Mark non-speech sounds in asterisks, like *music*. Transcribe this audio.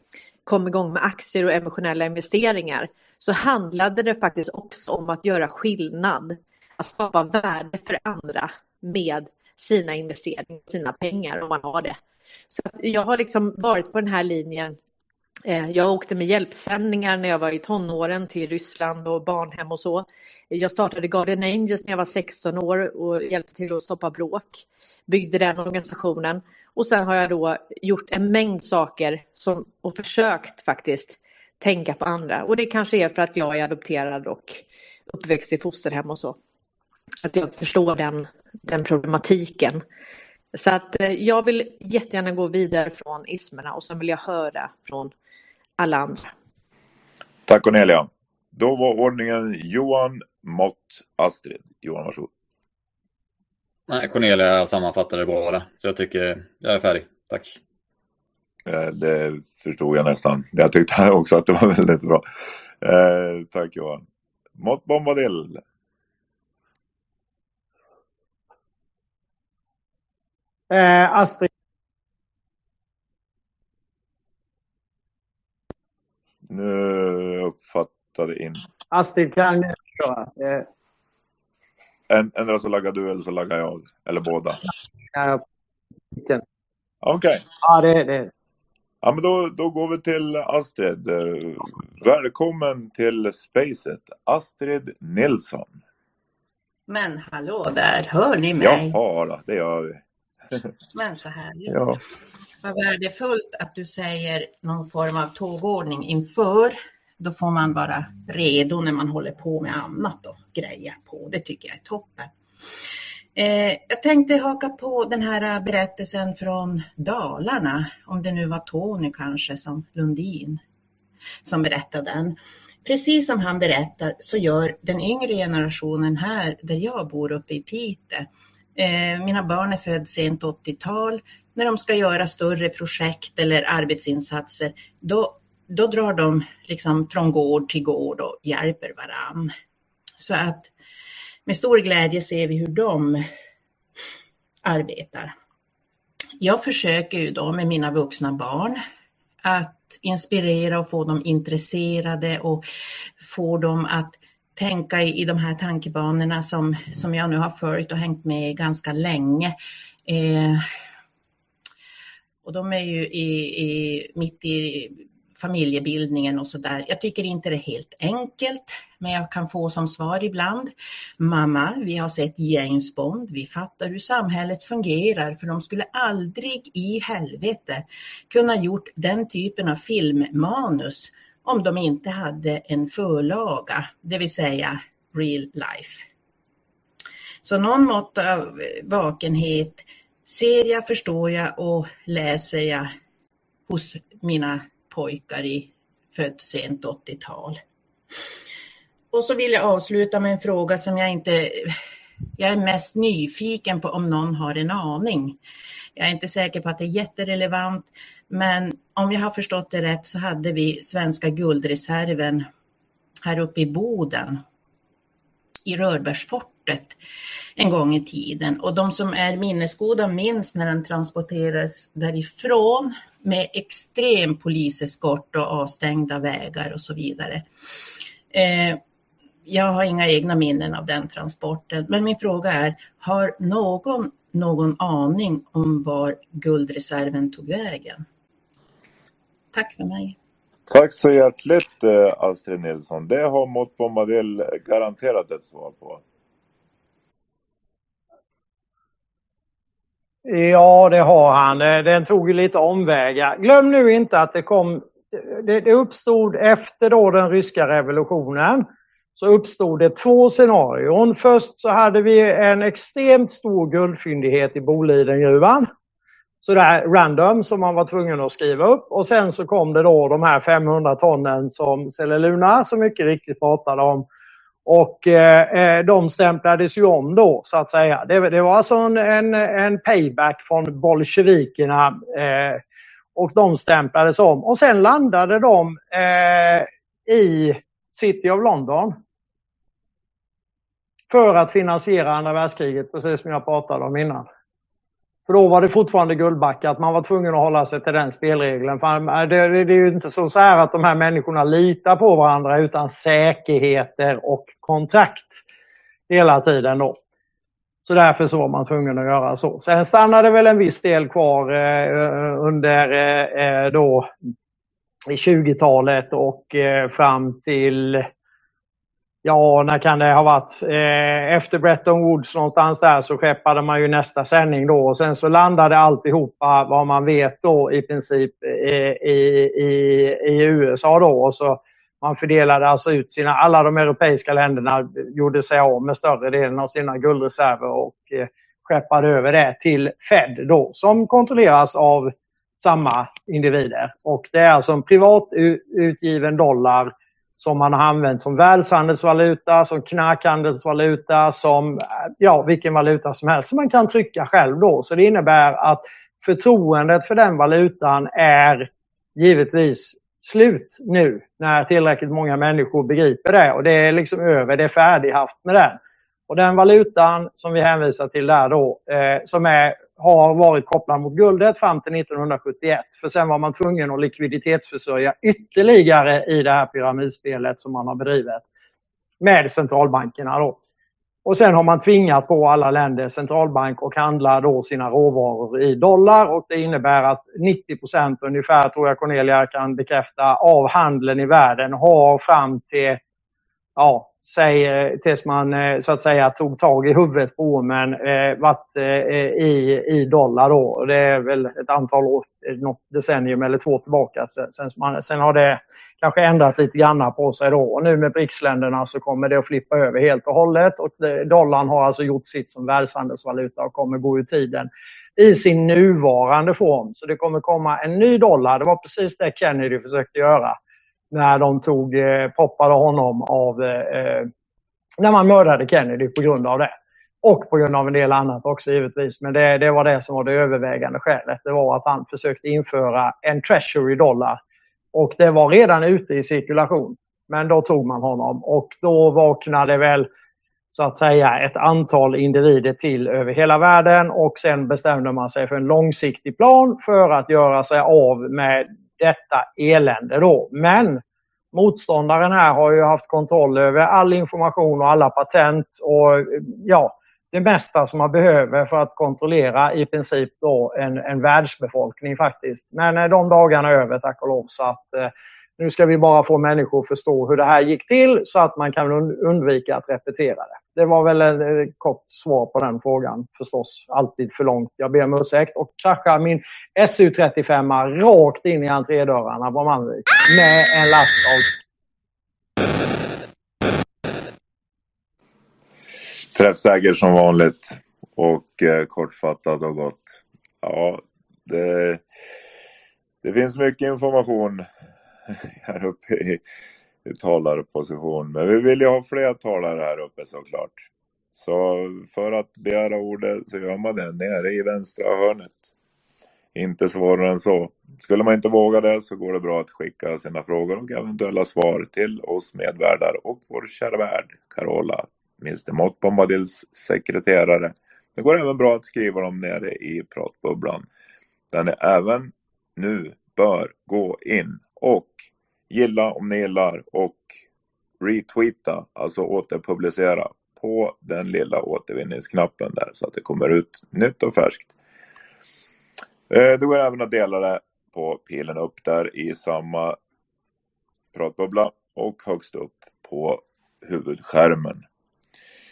kom igång med aktier och emotionella investeringar så handlade det faktiskt också om att göra skillnad. Att skapa värde för andra med sina investeringar, sina pengar om man har det. Så att jag har liksom varit på den här linjen Eh, jag åkte med hjälpsändningar när jag var i tonåren till Ryssland och barnhem och så. Jag startade Garden Angels när jag var 16 år och hjälpte till att stoppa bråk. Byggde den organisationen och sen har jag då gjort en mängd saker som, och försökt faktiskt tänka på andra. Och det kanske är för att jag är adopterad och uppväxt i fosterhem och så. Att jag förstår den, den problematiken. Så att eh, jag vill jättegärna gå vidare från ismerna och sen vill jag höra från alla andra. Tack Cornelia. Då var ordningen Johan, Mott, Astrid. Johan, varsågod. Nej, Cornelia sammanfattade bra där. Så jag tycker jag är färdig. Tack. Eh, Det förstod jag nästan. Jag tyckte också att det var väldigt bra. Eh, tack Johan. Mott Bombadil. Eh, Astrid, Nu uppfattade in. Astrid kan. Eh, En, ändra så laggar du eller så laggar jag. Eller båda. ja, Okej. ja, det, det. Ja, men då, då går vi till Astrid. Eh, Välkommen till Spacet. Astrid Nilsson. Men hallå där, hör ni mig? Jaha, då, det gör vi. Men så här. Ja. Vad värdefullt att du säger någon form av tågordning inför. Då får man vara redo när man håller på med annat och grejer på. Det tycker jag är toppen. Eh, jag tänkte haka på den här berättelsen från Dalarna, om det nu var Tony kanske som Lundin som berättade den. Precis som han berättar så gör den yngre generationen här där jag bor uppe i Piteå Eh, mina barn är född sent 80-tal. När de ska göra större projekt eller arbetsinsatser, då, då drar de liksom från gård till gård och hjälper varann. Så att med stor glädje ser vi hur de arbetar. Jag försöker ju då med mina vuxna barn att inspirera och få dem intresserade och få dem att tänka i, i de här tankebanorna som, som jag nu har följt och hängt med ganska länge. Eh, och de är ju i, i, mitt i familjebildningen och sådär. Jag tycker inte det är helt enkelt, men jag kan få som svar ibland. Mamma, vi har sett James Bond, vi fattar hur samhället fungerar, för de skulle aldrig i helvete kunna gjort den typen av filmmanus om de inte hade en förlaga, det vill säga real life. Så någon mått av vakenhet ser jag, förstår jag och läser jag hos mina pojkar i född sent 80-tal. Och så vill jag avsluta med en fråga som jag inte... Jag är mest nyfiken på om någon har en aning. Jag är inte säker på att det är jätterelevant, men om jag har förstått det rätt så hade vi svenska guldreserven här uppe i Boden i Rörbärsfortet en gång i tiden. Och de som är minnesgoda minns när den transporterades därifrån med extrem poliseskort och avstängda vägar och så vidare. Eh, jag har inga egna minnen av den transporten, men min fråga är, har någon någon aning om var guldreserven tog vägen? Tack för mig. Tack så hjärtligt eh, Astrid Nilsson. Det har Mott Bombadil garanterat ett svar på. Ja, det har han. Eh, den tog ju lite omvägar. Glöm nu inte att det kom det, det uppstod efter då den ryska revolutionen så uppstod det två scenarion. Först så hade vi en extremt stor guldfyndighet i Bolidengruvan. Sådär random som man var tvungen att skriva upp. Och sen så kom det då de här 500 tonnen som Celeluna så mycket riktigt pratade om. Och eh, eh, de stämplades ju om då så att säga. Det, det var alltså en, en, en, payback från bolsjevikerna eh, och de stämplades om. Och sen landade de eh, i City of London för att finansiera andra världskriget, precis som jag pratade om innan. För då var det fortfarande Guldbacka, man var tvungen att hålla sig till den spelregeln. För äh, det, det, det är ju inte så, så här att de här människorna litar på varandra utan säkerheter och kontrakt hela tiden då. Så därför så var man tvungen att göra så. Sen stannade väl en viss del kvar eh, eh under eh, eh då 20-talet och eh, fram till Ja, när kan det ha varit? Eh, efter Bretton Woods någonstans där så skeppade man ju nästa sändning då och sen så landade alltihopa vad man vet då i princip eh, i, i, i USA då. Och så man fördelade alltså ut sina, alla de europeiska länderna gjorde sig av med större delen av sina guldreserver och eh, skeppade över det till Fed då som kontrolleras av samma individer. Och det är alltså en privat utgiven dollar som man har använt som världshandelsvaluta, som knarkhandelsvaluta, som eh, ja, vilken valuta som helst som man kan trycka själv då. Så det innebär att förtroendet för den valutan är givetvis slut nu när tillräckligt många människor begriper det och det är liksom över, det är färdighaft med den. Och den valutan som vi hänvisar till där då, eh, som är har varit kopplad mot guldet fram till 1971. För sen var man tvungen att likviditetsförsörja ytterligare i det här pyramidspelet som man har bedrivit med centralbankerna. Då. Och sen har man tvingat på alla länder centralbank och handla då sina råvaror i dollar och det innebär att 90% ungefär, tror jag Cornelia kan bekräfta, av handeln i världen har fram till ja, sig tills man eh, så att säga tog tag i huvudet på ormen eh, varit eh, i, i dollar då. Det är väl ett antal år, något decennium eller två tillbaka. Sen, man, sen har det kanske ändrat lite grann på sig då. Och nu med BRICS-länderna så kommer det att flippa över helt och hållet. Och eh, dollarn har alltså gjort sitt som världshandelsvaluta och kommer gå ur tiden i sin nuvarande form. Så det kommer komma en ny dollar. Det var precis det Kennedy försökte göra när de tog, eh, poppade honom av, eh, eh, när man mördade Kennedy på grund av det. Och på grund av en del annat också givetvis. Men det, det var det som var det övervägande skälet. Det var att han försökte införa en treasury dollar. Och det var redan ute i cirkulation. Men då tog man honom och då vaknade väl så att säga ett antal individer till över hela världen och sen bestämde man sig för en långsiktig plan för att göra sig av med detta elände då. Men motståndaren här har ju haft kontroll över all information och alla patent och ja, det mesta som man behöver för att kontrollera i princip då en, en världsbefolkning faktiskt. Men eh, de dagarna är över tack och lov så att eh, nu ska vi bara få människor att förstå hur det här gick till så att man kan undvika att repetera det. Det var väl ett eh, kort svar på den frågan förstås. Alltid för långt. Jag ber om ursäkt och kraschar min SU35 rakt in i entrédörrarna på Malmvik med en last av Träffsäker som vanligt och eh, kortfattat och gott. Ja, det, det finns mycket information *laughs* här uppe i, i talarposition. Men vi vill ju ha fler talare här uppe såklart. Så för att begära ordet så gör man det nere i vänstra hörnet. Inte svårare än så. Skulle man inte våga det så går det bra att skicka sina frågor och eventuella svar till oss medvärdar och vår kära värd Carola, Mr Mott Bombadils sekreterare. Det går även bra att skriva dem nere i pratbubblan. Där ni även nu bör gå in och gilla om ni gillar och retweeta, alltså återpublicera på den lilla återvinningsknappen där så att det kommer ut nytt och färskt. Eh, det går även att dela det på pilen upp där i samma pratbubbla och högst upp på huvudskärmen.